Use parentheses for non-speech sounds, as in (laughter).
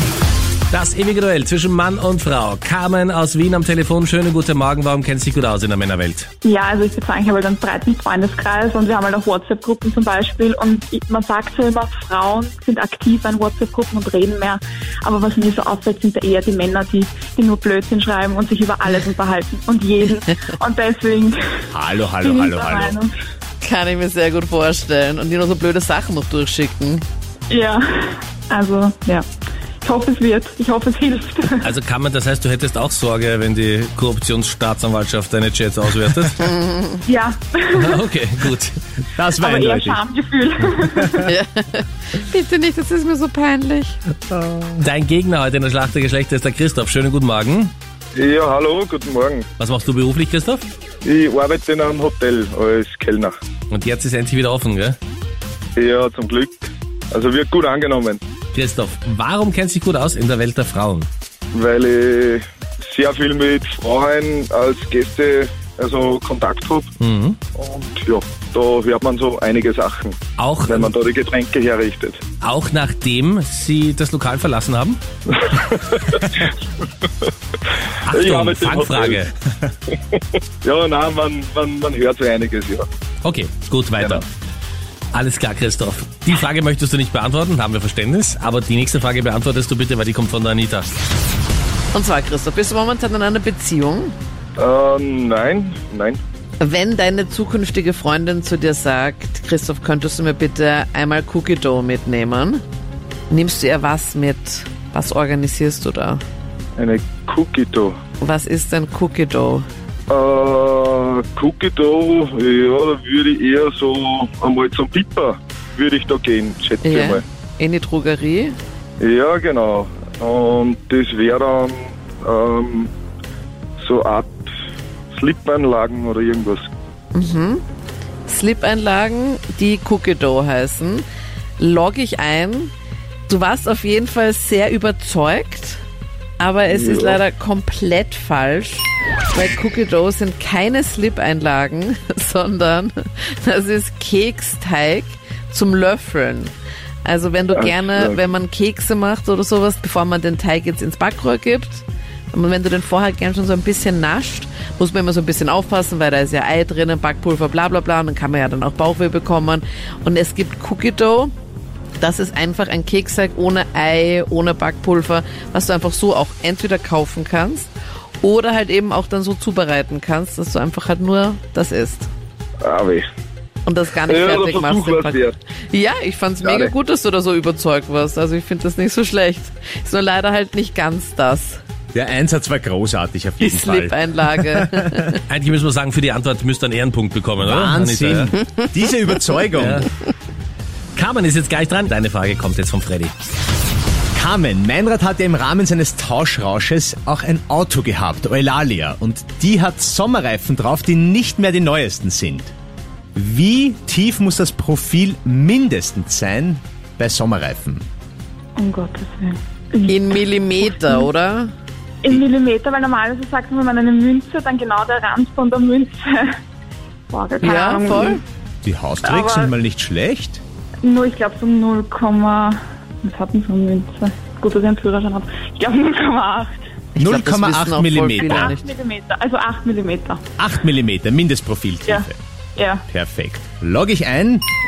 Das ewige Duell zwischen Mann und Frau. Carmen aus Wien am Telefon. Schönen guten Morgen. Warum kennst du dich gut aus in der Männerwelt? Ja, also ich bezeichne halt einen breiten Freundeskreis und wir haben halt auch WhatsApp-Gruppen zum Beispiel und ich- man sagt so immer, Frauen sind aktiv in WhatsApp-Gruppen und reden mehr, aber was mir so auffällt, sind da eher die Männer, die, die nur Blödsinn schreiben und sich über alles unterhalten (laughs) und jeden und deswegen Hallo, bin hallo, ich ne? hallo, der hallo. Meinung, Kann ich mir sehr gut vorstellen. Und die noch so blöde Sachen noch durchschicken. ja, also ja, ich hoffe es wird, ich hoffe es hilft. (laughs) Also Carmen, das heißt, du hättest auch Sorge, wenn die Korruptionsstaatsanwaltschaft deine Chats (laughs) auswertet? (laughs) ja, okay, gut. Das war aber eher eindeutig. Schamgefühl. (laughs) Bitte nicht, das ist mir so peinlich. Dein Gegner heute in der Schlacht der Geschlechter ist der Christoph. Schönen guten Morgen. Ja, hallo, guten Morgen. Was machst du beruflich, Christoph? Ich arbeite in einem Hotel als Kellner. Und jetzt ist endlich wieder offen, gell? Ja, zum Glück. Also wird gut angenommen, Christoph, warum kennst du dich gut aus in der Welt der Frauen? weil ich sehr viel mit Frauen als Gäste also Kontakt habe. Und ja, da hört man so einige Sachen, Auch, wenn man da die Getränke herrichtet. auch nachdem sie das Lokal verlassen (laughs) haben? Ich Achtung, arbeite im Fangfrage. Ja, nein, man, man, man hört so einiges, ja. Okay, gut, weiter. Genau. Alles klar, Christoph. Die Frage möchtest du nicht beantworten, haben wir Verständnis. Aber die nächste Frage beantwortest du bitte, weil die kommt von der Anita. Und zwar, Christoph, bist du momentan in einer Beziehung? Ähm, nein, nein. Wenn deine zukünftige Freundin zu dir sagt, Christoph, könntest du mir bitte einmal Cookie Dough mitnehmen? Nimmst du ihr was mit? Was organisierst du da? Eine Cookie Dough. Was ist denn Cookie Dough? Äh, Cookie Dough, ja, da würde ich eher so einmal zum Pippa, würde ich da gehen, schätze ich mal. In die Drogerie? Ja, genau. Und das wäre dann ähm, so Art Slipanlagen oder irgendwas. Slip-Einlagen, die Cookie Dough heißen, log ich ein. Du warst auf jeden Fall sehr überzeugt, aber es ist Ja. leider komplett falsch, weil Cookie Dough sind keine Slip-Einlagen, (laughs) sondern das ist Keksteig zum Löffeln. Also wenn du Ach, gerne, ja. wenn man Kekse macht oder sowas, bevor man den Teig jetzt ins Backrohr gibt, und wenn du den vorher gern schon so ein bisschen nascht, muss man immer so ein bisschen aufpassen, weil da ist ja Ei drinnen, Backpulver, bla bla bla, und dann kann man ja dann auch Bauchweh bekommen. Und es gibt Cookie Dough, das ist einfach ein Keksteig ohne Ei, ohne Backpulver, was du einfach so auch entweder kaufen kannst oder halt eben auch dann so zubereiten kannst, dass du einfach halt nur das isst Ah, weh. und das gar nicht Ja, der fertig machst. Versuch den war Back- wert. Ja, ich fand's Schade. mega gut, dass du da so überzeugt warst. Also ich finde das nicht so schlecht. Ist nur leider halt nicht ganz das. Der Einsatz war großartig auf Die jeden Fall. Slip-Einlage. Eigentlich müssen wir sagen, für die Antwort müsst ihr einen Ehrenpunkt bekommen, oder? Wahnsinn. Anita, (laughs) Diese Überzeugung. Ja. ja. Carmen ist jetzt gleich dran. Deine Frage kommt jetzt von Freddy. Carmen, Meinrad hatte im Rahmen seines Tauschrausches auch ein Auto gehabt, Eulalia. Und die hat Sommerreifen drauf, die nicht mehr die neuesten sind. Wie tief muss das Profil mindestens sein bei Sommerreifen? Um Gottes Willen. In Millimeter, oder? In Millimeter, weil normalerweise sagt man, wenn man eine Münze, dann genau der Rand von der Münze. (laughs) Boah, gar keine Ja, Ahnung. voll. Die Haustricks Aber- sind mal nicht schlecht. Nur, ich glaube, so 0, was hat denn so eine Münze? Gut, dass ich einen Führerschein habe. Ich glaube 0,8. Ich glaub, das wissen auch 0,8 voll viele Millimeter. nicht. 8 Millimeter, also 8 Millimeter. 8 Millimeter Mindestprofiltiefe. Ja. Ja. Perfekt. Log ich ein.